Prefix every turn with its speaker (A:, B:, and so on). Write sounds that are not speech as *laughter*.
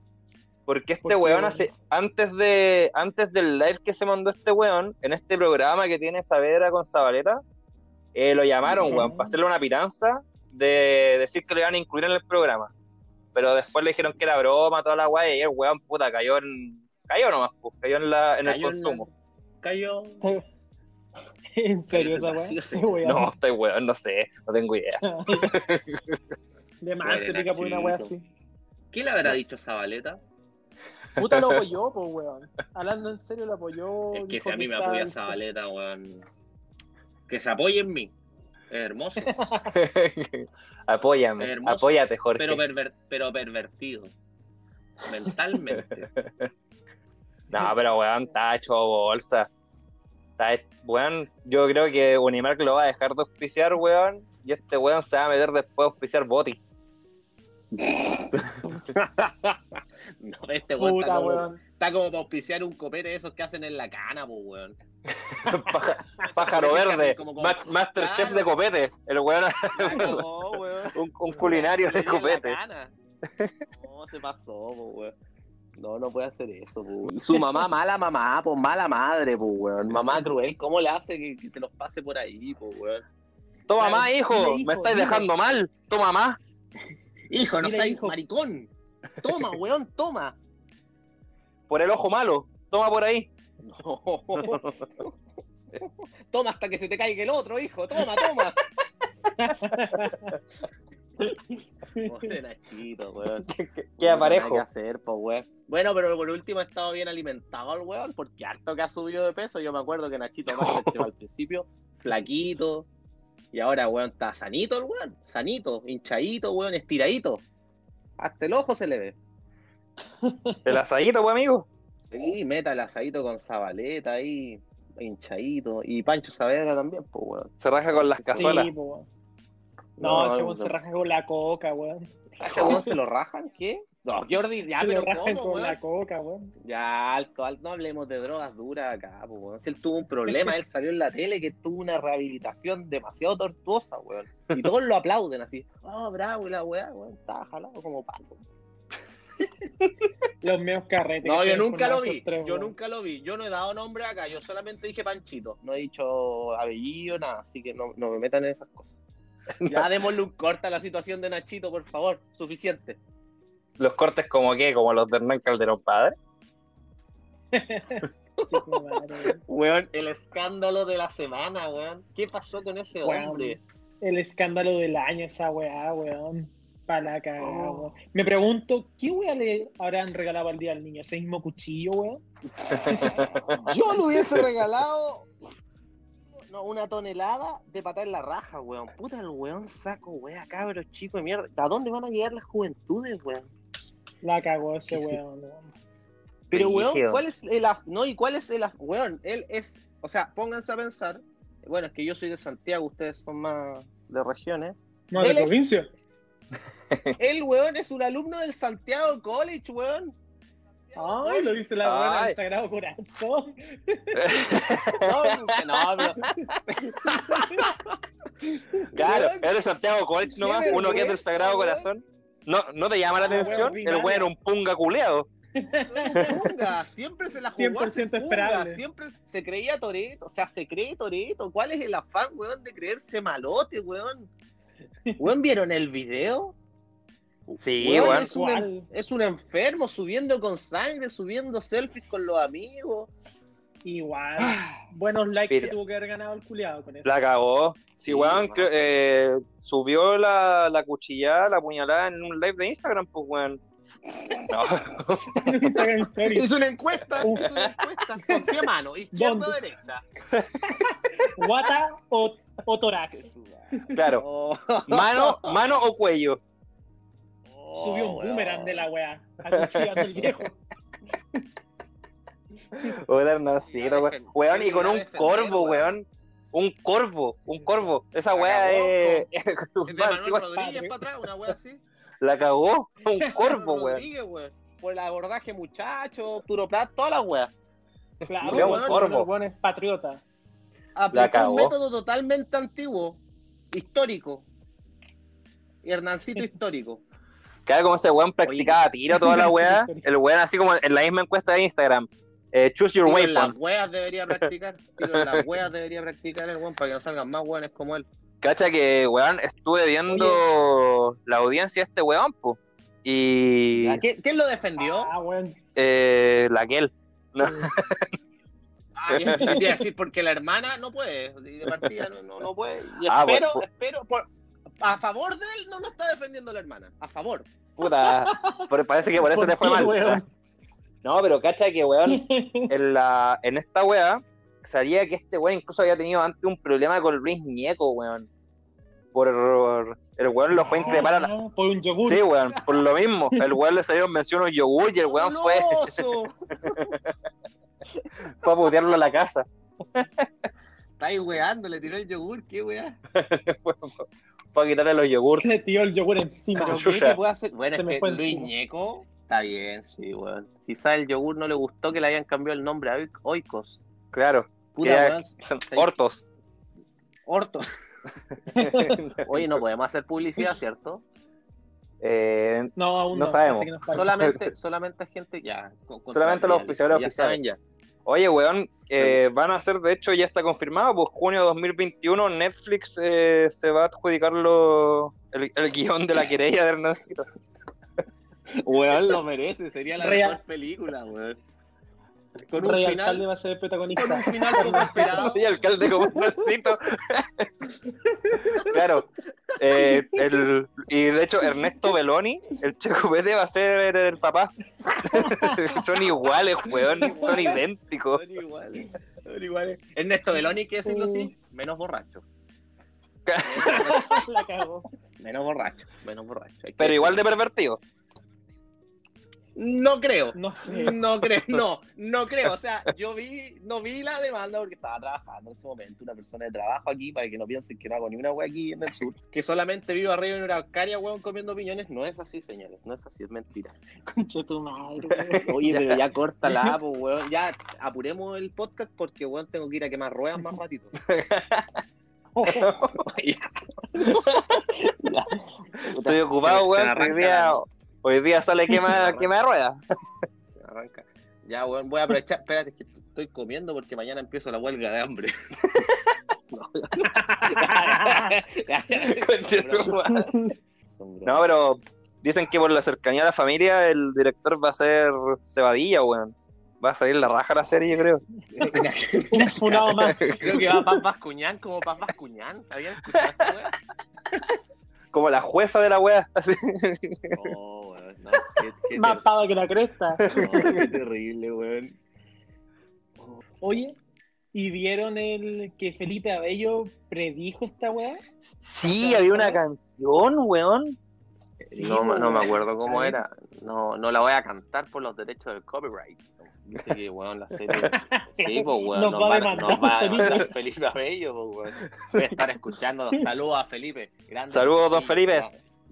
A: Porque este
B: ¿Por qué,
A: weón
B: weón?
A: hace, antes de, antes del live que se mandó este weón, en este programa que tiene Saavedra con Zabaleta, eh, lo llamaron,
B: Ya.
A: weón, para hacerle una pitanza de decir que lo iban a incluir en el programa. Pero después le dijeron que era broma, toda la weá, y el weón, puta, cayó en. Cayó nomás, pues, cayó en, la, en
C: Cayó
A: el
C: la- *laughs*
A: consumo.
C: Cayó.
B: *laughs* ¿En serio esa
C: Sí, sí.
B: weón?
A: No, este weón, no sé, no tengo
C: *laughs*
A: idea.
B: *laughs* De más se
C: Buena,
B: pica por una wea
C: chico.
B: así.
C: ¿Qué le habrá dicho Zabaleta?
B: Puta lo apoyó, pues, weón. Hablando en serio, lo apoyó.
C: Es que
B: dijo
C: si a mí me
B: estaba-
C: apoya Zabaleta, weón. Que se apoye en mí. Es *laughs* hermoso.
A: Apóyame,
C: Hermoso.
A: apóyate, Jorge.
C: Pero, perver- pero pervertido. Mentalmente.
A: No, pero weón, tacho, bolsa. Está he- Weón, yo creo que Unimark lo va a dejar de auspiciar, weón. Y este weón se va a meter después a auspiciar Boti.
C: *laughs* No, este weón
B: Puta,
C: está como,
B: weón.
C: está como para auspiciar un copete de esos que hacen en la cana, pues, *laughs* weón.
A: *laughs* Paja- pájaro verde,
C: Como-
A: ma- Masterchef de copete. El
C: *laughs*
A: weón,
C: La *laughs* cagó, weón.
A: un, un culinario
C: Le
A: de
C: di en la
A: copete.
C: cana. No, se pasó, po, weón. No, no puede hacer eso, po,
A: *laughs*
C: weón. Su mamá, mala mamá, pues mala madre, po, weón. Mamá cruel, ¿cómo le hace que, que se los pase por ahí, po, weón?
A: Toma
B: Claro,
A: más, hijo,
B: dile, hijo,
A: me estáis
B: dile.
A: dejando mal. Toma más.
C: Hijo,
B: no
C: no
B: seas
C: seas maricón. Toma, weón, toma.
A: Por el ojo malo. Toma por ahí.
C: No. *laughs* Toma hasta que se te caiga el otro, hijo. Toma, toma. Pobre este Nachito, weón.
A: *laughs* Qué
C: No, nada
A: aparejo.
C: que hacer, po, weón. Bueno, pero por último ha estado bien alimentado el weón, porque harto que ha subido de peso. Yo me acuerdo que
A: *laughs*
C: Nachito Masterchef al principio, flaquito, y ahora, weón, está sanito el weón, sanito, hinchadito, weón, estiradito. Hasta el ojo se le ve.
A: El asadito, weón, amigo.
C: Sí, meta el asadito con Zabaleta ahí, hinchadito, y Pancho Saavedra también, pues, weón.
A: Se raja con las
C: Sí.
A: cazuelas.
B: Sí, po, weón. No, ese
C: no,
B: weón se
C: no.
B: raja con la coca, weón.
C: ¿A ese weón se lo rajan? ¿Qué? No, qué ordinario, ya,
B: se
C: pero
B: lo rajan
C: ¿cómo,
B: con
C: weón?
B: la coca, weón.
C: Ya, alcohol, no hablemos de drogas duras acá, po, weón. Si él tuvo
B: *laughs*
C: un problema, él salió en la tele que tuvo una rehabilitación demasiado tortuosa, weón. Y todos lo aplauden así. Oh, bravo, y la weá, weón, estaba jalado como palo.
B: Los meos carretes.
C: No,
B: que
C: yo
B: se
C: nunca lo
B: formaron
C: vi,
B: esos tres,
C: yo
B: weón.
C: nunca lo vi. Yo no he dado nombre acá, yo solamente dije Panchito. No he dicho apellido, nada, así que no, no me metan en esas *laughs* cosas. Ya démosle un corte a la situación de Nachito, por favor, suficiente.
A: Los cortes como qué, como los de Hernán Calderón Padre.
B: Chico, madre, weón.
C: Weón, el escándalo de la semana, weón. ¿Qué pasó con ese
B: Weón.
C: hombre?
B: El escándalo del año, esa weá, weón. Pa' la cagada,
C: Oh.
B: weón. Me pregunto, ¿qué weá le habrán regalado al día al niño? ¿Ese mismo cuchillo, weón?
C: *laughs* Yo le hubiese regalado. No, una tonelada de patar en la raja, weón. Puta el weón saco, weón, cabros chicos de mierda. ¿A dónde van a llegar las juventudes, weón?
B: La cagó ese
C: Que sí.
B: weón. weón.
C: Pero, weón,
A: Brígido.
C: ¿cuál es el af- No, ¿y cuál es el af- Weón, él es. O sea, pónganse a pensar. Bueno, es que yo soy de Santiago, ustedes son más de regiones.
B: No, de
C: Él es-
B: provincia.
C: El weón es un alumno del Santiago College, weón.
B: Ay, lo dice la abuela
A: Ay.
B: del Sagrado Corazón.
C: No, no, pero
A: Claro,
C: Weón.
A: es de Santiago College nomás,
C: Qué
A: uno que es del
C: vergüenza,
A: Sagrado
C: weón.
A: Corazón. No, ¿No te llama la
B: Ah, weón,
A: atención? el
B: ordinario.
A: weón era un punga culeado.
C: Punga, siempre se la jugó a ser
B: 100%
C: punga,
B: esperable.
C: siempre se creía Toreto, o sea, se cree Toreto. ¿Cuál es el afán, weón, de creerse malote, weón? Weón, ¿vieron el video?
A: Sí,
C: Weón,
A: weón.
C: es, un, en-
B: ¿Cuál?
C: es un enfermo subiendo con sangre, subiendo selfies con los amigos.
B: Igual.
C: Ah,
B: Buenos likes
A: Mira.
B: se tuvo que haber ganado el culiado con *laughs* eso.
A: La cagó. Sí,
C: Sí,
A: weón,
C: weón.
A: creo- eh, subió la, la cuchillada, la puñalada en un live de Instagram, pues, weón. No,
B: Instagram Stories.
C: Es una encuesta,
B: Uh.
C: es una encuesta. ¿Con qué mano? ¿Izquierda o
B: ¿Dónde?
C: derecha?
B: Guata o, o torax.
C: *laughs*
A: claro.
C: Oh,
A: Mano, mano o cuello.
B: Subió un
C: Oh, weón.
B: boomerang de la weá. Acuchillando el viejo.
A: O dar nacida, weón. Weón, y con un
C: Defender,
A: corvo,
C: weón.
A: weón. Un corvo, un corvo. Esa
C: La
A: weá
C: cagó,
A: *laughs* es.
C: De Manuel Rodríguez
B: padre.
C: para atrás, una
B: *laughs*
C: weá así.
A: La cagó. Un
C: *laughs*
A: corvo,
C: Manuel
A: weón.
C: Rodríguez, weón. Por el abordaje muchacho, Arturo Prat, todas las weas.
B: Claro,
C: Culiao,
B: weón,
A: corvo.
B: uno de los weones patriota.
C: Aplicó
A: cagó.
C: un método totalmente antiguo, histórico. Y Hernancito histórico.
A: Claro, como ese weón practicaba tiro toda
B: *laughs*
A: la weá. El weón, así como en la misma encuesta de Instagram. eh, choose your
C: Tiro en las
A: waypoint.
C: weas debería practicar. Tiro en las weas debería practicar el weón para que no salgan más weones como él.
A: Cacha que, weón, estuve viendo la audiencia de este weón, po. Y.
C: ¿A ¿Quién, quién lo defendió?
B: Ah, weón.
A: Eh, la Kel.
C: Ah, yo quería decir, porque la hermana no puede. y De partida no, no, no puede. Y
A: Ah,
C: espero,
A: bueno.
C: espero. por- a favor de él no lo está defendiendo la hermana. A favor.
B: *laughs*
A: Puta. por- parece que por eso
B: ¿Por
A: te fue
B: qué,
A: mal.
B: weón?
A: *laughs* No, pero cacha que, weón,
B: *laughs*
A: en, la, en esta weá salía que este weón incluso había tenido antes un problema con Luis Ñeco, weón. Por el weón lo fue a increpar a la-
B: Ah, Por un yogur.
A: Sí, weón, por lo mismo. El weón le salieron mención unos yogur y el weón fue,
C: ¡Fabuloso!
A: fue a putearlo a la casa. *laughs*
C: Estáis weando, le tiró el yogur, qué wea.
A: fue a quitarle los yogur.
B: *laughs* Se tiró el yogur encima.
C: Pero
A: chucha.
C: ¿qué te puede hacer? Bueno,
B: Se me
C: es que
B: fue
C: Luis
B: encima.
C: Ñeco está bien, sí, weón. Quizás el yogur no le gustó que le hayan cambiado el nombre a Oik- Oikos.
A: Claro,
C: Puta
A: Ya.
C: weón.
A: son hortos. *laughs*
C: Orto. Oye, no podemos hacer publicidad, ¿cierto?
A: Eh,
B: No, aún
A: No
B: no.
A: sabemos.
B: parece que nos falta.
C: Solamente, solamente gente ya. con- con-
A: Solamente los auspiciadores
C: ya
A: oficiales.
C: saben ya.
A: oye, weón, eh, van a hacer, de hecho, ya está confirmado, pues junio de 2021 Netflix eh, se va a adjudicar lo- el, el guión de la querella de Hernancito.
C: Weón lo merece, sería la
B: Real.
C: mejor película, weón. Con un
B: Rey Alcalde
C: final.
B: va a ser el
C: Con
B: protagonista.
C: un final
B: *laughs*
C: *laughs* poco esperado.
A: Y alcalde como un Hernancito. claro. eh, el- y de hecho, Ernesto Beloni, el checopete, va a ser el papá. *laughs* son iguales, weón, son idénticos.
C: Son iguales, son iguales. Ernesto Beloni, hay que decirlo así, menos borracho.
B: La cagó.
C: Menos borracho, menos borracho. Hay que
A: Pero igual de pervertido.
C: No creo.
B: No sé.
A: *laughs*
C: No creo, no, no creo. O sea, yo vi, no vi la demanda porque estaba trabajando en ese momento, una persona de trabajo aquí, para que no piensen que no hago ni una wea aquí en el sur. Que solamente vivo arriba en una arcaria, weón, comiendo piñones. No es así, señores, no es así, es mentira.
B: Concha tu
C: *laughs*
B: madre.
A: *laughs*
B: weón.
C: Oye, pero ya córtala, pues, weón. Ya apuremos el podcast porque, weón, tengo que ir a quemar
A: *laughs*
C: ruedas más ratito.
A: Estoy ocupado,
C: Se- se
A: weón.
C: arranca
A: Hoy día,
C: la-
A: hoy día sale
C: *laughs*
A: quema,
C: arranca.
A: quema de rueda.
C: Se arranca. Ya, weón, voy a aprovechar. Espérate, es que estoy comiendo porque mañana empiezo la huelga de hambre.
A: No, pero dicen que por la cercanía a la familia el director va a ser Cebadilla, weón. Va a salir la raja de la serie, yo creo.
B: *laughs* Un funado más.
C: Creo que va Paz Vascuñán como Paz Vascuñán. ¿Habían escuchado esa weá?
A: Como la jueza de la weá. así.
C: No, weón, no, qué, qué
B: Más
C: *laughs*
B: pava que la cresta.
C: ter- no, qué terrible, weón.
B: Oye, ¿Y vieron el que Felipe Abello predijo esta weá?
A: Sí, había una canción, weón.
B: Sí, pues,
C: no, me-
B: weón.
C: no me acuerdo cómo
B: A ver.
C: era. No, no la voy a cantar por los derechos del copyright. Viste que, weón, la serie.
B: *laughs*
C: Sí, pues, weón.
B: Nos va a
C: van-
B: demandar,
C: nos va a
B: Felipe.
C: demandar Felipe Abello, pues, weón. Voy a estar escuchando. Saludos a Felipe. Grande
A: Saludos, don Felipe.